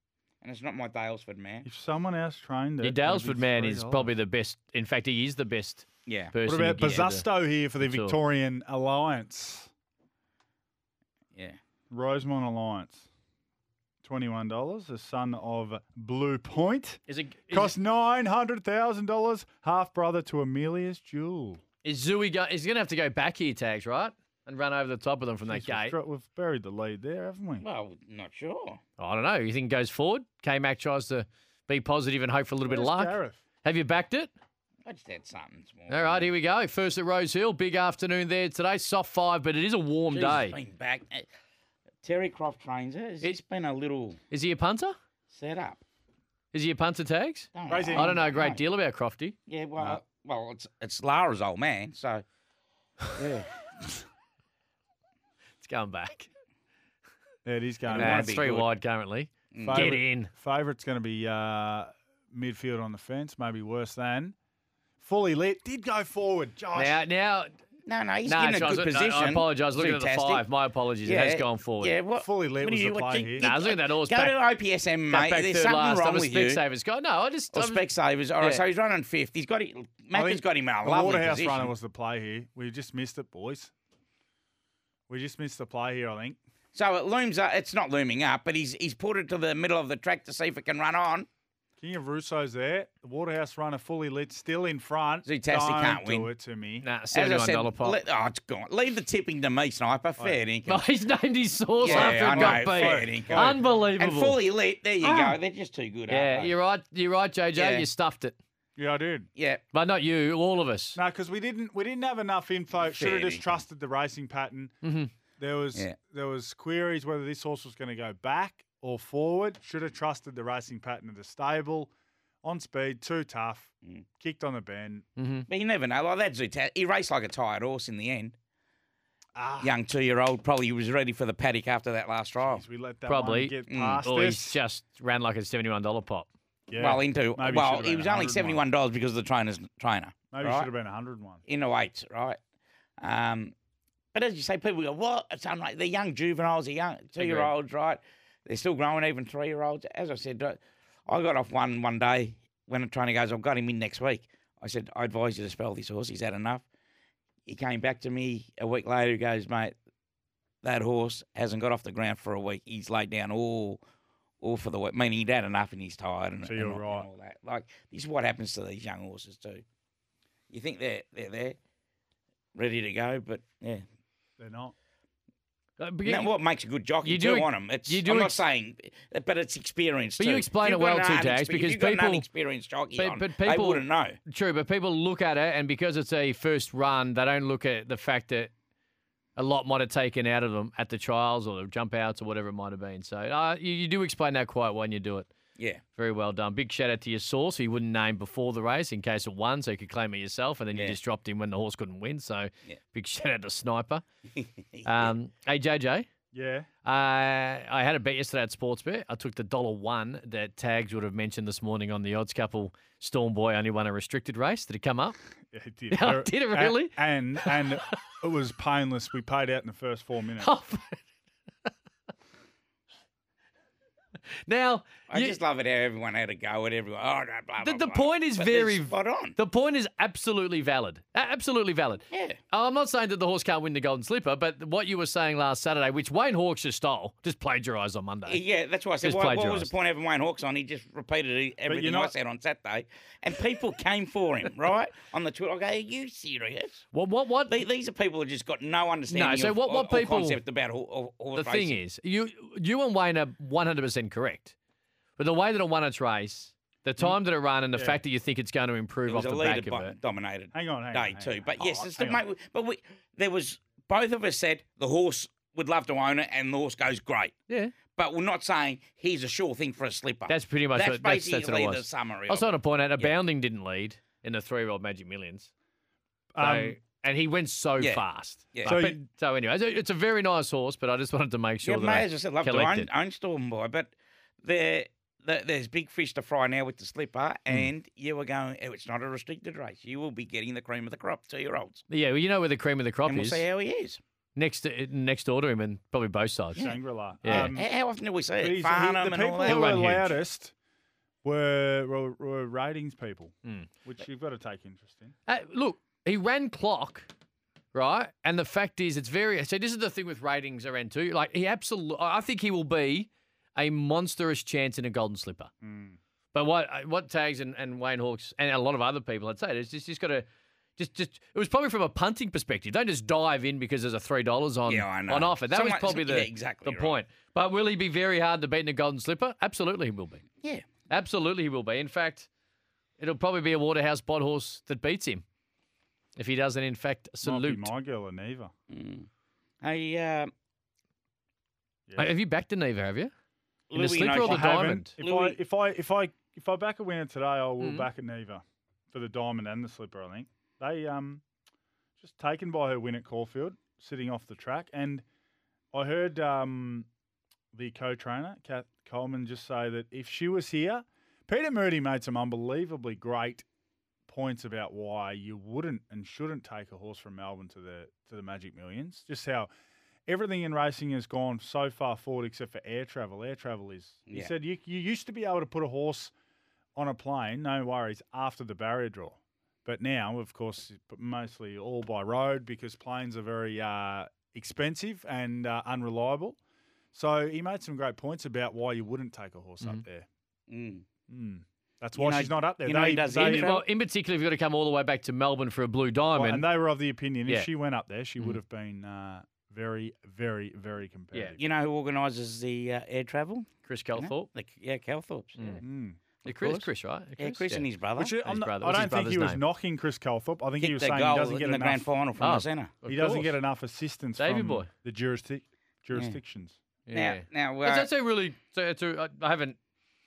and it's not my Dalesford man. If someone else trained it, your it'd be Dalesford man is $3. probably the best. In fact, he is the best Yeah, What person. about to get into- Bazusto here for the Sure. Victorian Alliance? yeah. Rosemont Alliance. Twenty-one dollars. The son of Blue Point. Is it is, Cost nine hundred thousand dollars. Half brother to Amelia's Jewel. is Zooey go, he's going to have to go back here, Tags, right? And run over the top of them from that Jeez, we've, gate. dro- we've buried the lead there, haven't we? Well, not sure. I don't know. You think it goes forward? K Mac tries to be positive and hope for a little bit of Where's luck. Gareth? Have you backed it? I just had something small. All right, here we go. First at Rose Hill. Big afternoon there today. Soft five, but it is a warm Jesus, day. been back. Eh, Terry Croft trains it. It's It- just been a little Is he a punter? setup. Is he a punter, Tags? Don't Crazy. I don't know a great deal Uh, about Crofty. Yeah, well, uh, well, it's it's Lara's old man, so yeah. It's going back. Yeah, it is going Nah, wide. That's be three good. wide currently. Get Favourite- in. Favourite's going to be uh, midfield on the fence. Maybe worse than fully lit. Did go forward, Josh. Now, now, No, no, he's nah, in a Charles, good no, position. I apologise. Looking at the Fantastic. five, my apologies. It has gone forward. Yeah, what? Fully lit what do was the you, what, play you- here. Nah, I was looking at that horse Go back- to IPSM, Got mate. back There's third something last. wrong I'm a with you. Specsavers guy. No, I just. Or I was- Specsavers. All right, Yeah. so he's running fifth. He's got it. I Macca's think got him out. The lovely Waterhouse position. runner was the play here. We just missed it, boys. We just missed the play here. I think. So it looms up. It's not looming up, but he's he's put it to the middle of the track to see if it can run on. King of Russo's there. The Waterhouse runner fully lit, still in front. Zootastic Don't can't do win. it to me. Nah, As I seventy-one said, dollar pop. let- oh, it's gone. Leave the tipping to me, sniper. Fair dinkum. No, he's named his source Yeah, after I it got know, fair beat. dinkum. Unbelievable. Ah. And fully lit. There you go. They're just too good. yeah, aren't they? you're right. You're right, JJ. Yeah. You stuffed it, Yeah, I did. Yeah. but not you. All of us. No, because we didn't we didn't have enough info. Should have just dinkum. Mm-hmm. trusted the racing pattern. Mhm. There was Yeah. there was queries whether this horse was going to go back or forward. Should have trusted the racing pattern of the stable. On speed, too tough. Mm. Kicked on the bend. Mm-hmm. But you never know. Like that Zootas, he raced like a tired horse in the end. Ah, Young two-year-old, probably he was ready for the paddock after that last trial. geez, we let that Probably. one get Mm. past Or Oh, he's us. just ran like a seventy-one dollar pop. Yeah, Well, into Maybe he well, should've he been was only 101. seventy-one dollars because of the trainer's trainer. maybe right? should have been a hundred and one. in the weights, right? Um, but as you say, people go, "What?" It's unlike they're young juveniles, they're young two-year-olds, right? They're still growing, even three-year-olds. As I said, uh, I got off one one day when a trainer goes, "I've got him in next week." I said, "I advise you to spell this horse. He's had enough." He came back to me a week later. He goes, "Mate, that horse hasn't got off the ground for a week. He's laid down all." All for the week, meaning he'd had enough and he's tired and, So you're and all- right. and all that. Like this is what happens to these young horses too. You think they're they're there, ready to go, but yeah, They're not. Uh, but you- Now, what makes a good jockey? you You do do- want them. It's, you do I'm not ex- saying, but it's experience. But you too. explain it If you've got well an too, unexpe- Dags, if because you've got an people- unexperienced jockey but- on, but they people- wouldn't know. True, but people look at it, and because it's a first run, they don't look at the fact that a lot might have taken out of them at the trials or the jump outs or whatever it might have been. So uh, you, you do explain that quite well, and you do it Yeah, very well done. Big shout out to your source, who you wouldn't name before the race in case it won, so you could claim it yourself, and then you Yeah. just dropped him when the horse couldn't win. So Yeah. big shout out to Sniper. Um, hey JJ. Yeah. Uh, I had a bet yesterday at Sportsbet. I took the dollar one that Tags would have mentioned this morning on the odds couple. Storm Boy only won a restricted race. Did it come up? Yeah, it did. Oh, Very- did it a- really? And and it was painless. We paid out in the first four minutes. Oh, now, I you- just love it how everyone had a go at everyone. Oh, no, blah, The- blah, the blah. point is But they're very- spot on. the point is absolutely valid. A- absolutely valid. Yeah, Oh, I'm not saying that the horse can't win the Golden Slipper, but what you were saying last Saturday, which Wayne Hawks just stole, just plagiarised on Monday. yeah, that's why I said. Uh, Just Why, what was the plagiarised. point of having Wayne Hawks on? He just repeated e, everything know- I said on Saturday, and people came for him, right? On the Twitter, I go, "Are you serious?" What? What? What? The- These are people who just got no understanding. No, so of, what- what or- or people- concept about ho- ho- the horse thing racing. is, you you and Wayne are 100% correct. But the way that it won its race, the time that it ran, and the Yeah. fact that you think it's going to improve Hmm? it was off a the leader back of bo- it. dominated Hang on, hang on. day hang too. on. But yes, Oh, it's the hang on. mate. But we, there was both of us said the horse would love to own it, and the horse goes great. Yeah, But we're not saying he's a sure thing for a slipper. that's pretty much that's what, that's, basically that's what it the was. Oh, summary. I was of it. trying to point out, Abounding didn't lead in the three-year-old Magic Millions, so, Um, and he went so Yeah. fast. Yeah. But- So but- you- so anyway, it's a- it's a very nice horse, but I just wanted to make sure yeah, that I may as well said love collected. to own, own Storm Boy, but there, there, there's big fish to fry now with the slipper, Hmm. and you were going. Oh, it's not a restricted race. You will be getting the cream of the crop, two year olds, yeah, well, you know where the cream of the crop and we'll is see how he is. next to, next door to him, and probably both sides. Shangri-La. Yeah. Um, how, how often do we see these- it? the Farnham and all people that. who were Everyone huge. loudest were, were were ratings people, Mm. which you've got to take interest in. Uh, look, he ran clock, right? And the fact is, it's very. So this is the thing with ratings around too. Like he absolutely, I think he will be a monstrous chance in a golden slipper. Hmm. But what uh, what tags and, and Wayne Hawks and a lot of other people I'd say is just just got to. Just, just, it was probably from a punting perspective. Don't just dive in because there's a three dollars on Yeah, I know. on offer. That Someone- was probably the yeah, exactly the right. point. But will he be very hard to beat in a golden slipper? Absolutely, he will be. Yeah. Absolutely, he will be. In fact, it'll probably be a Waterhouse bot horse that beats him if he doesn't, in fact, salute. Might be my girl or neither. Hmm. Mm. Hey, uh, Yeah. Uh, Have you backed Deneva, have you? In the Louis slipper knows or the you- I haven't. diamond? If Louis- I if I if I if I back a winner today, I will Mm. back it neither for the diamond and the slipper. I think they um just taken by her win at Caulfield, sitting off the track, and I heard um the co-trainer Kat Coleman just say that if she was here, Peter Murdy made some unbelievably great points about why you wouldn't and shouldn't take a horse from Melbourne to the to the Magic Millions. Just how everything in racing has gone so far forward except for air travel. Air travel is he Yeah. said you you used to be able to put a horse on a plane, no worries, after the barrier draw. But now, of course, mostly all by road because planes are very uh, expensive and uh, unreliable. So he made some great points about why you wouldn't take a horse up there. Mm. Mm. That's You why know- she's not up there. you know he does the In, well, in particular, if you've got to come all the way back to Melbourne for a blue well, diamond. and they were of the opinion Yeah. if she went up there, she Mm. would have been uh, very, very, very competitive. You know who organises the uh, air travel? Chris You know? Calthorpe. The, yeah, Calthorpe's. Mm. Yeah. Mm. Yeah, Chris, course. Chris, right? Yeah, Chris and his brother. Which is- I'm his not- brother- I what's his don't think he brother's was name? knocking Chris Calthorpe. I think he Kicked was the saying he goal doesn't get in the grand enough. final from Oh. the centre. Of He doesn't course. get enough assistance Davey from boy. the jurisdic- jurisdictions. Yeah. Now, now uh, That's, that's a really. So it's a, I- I haven't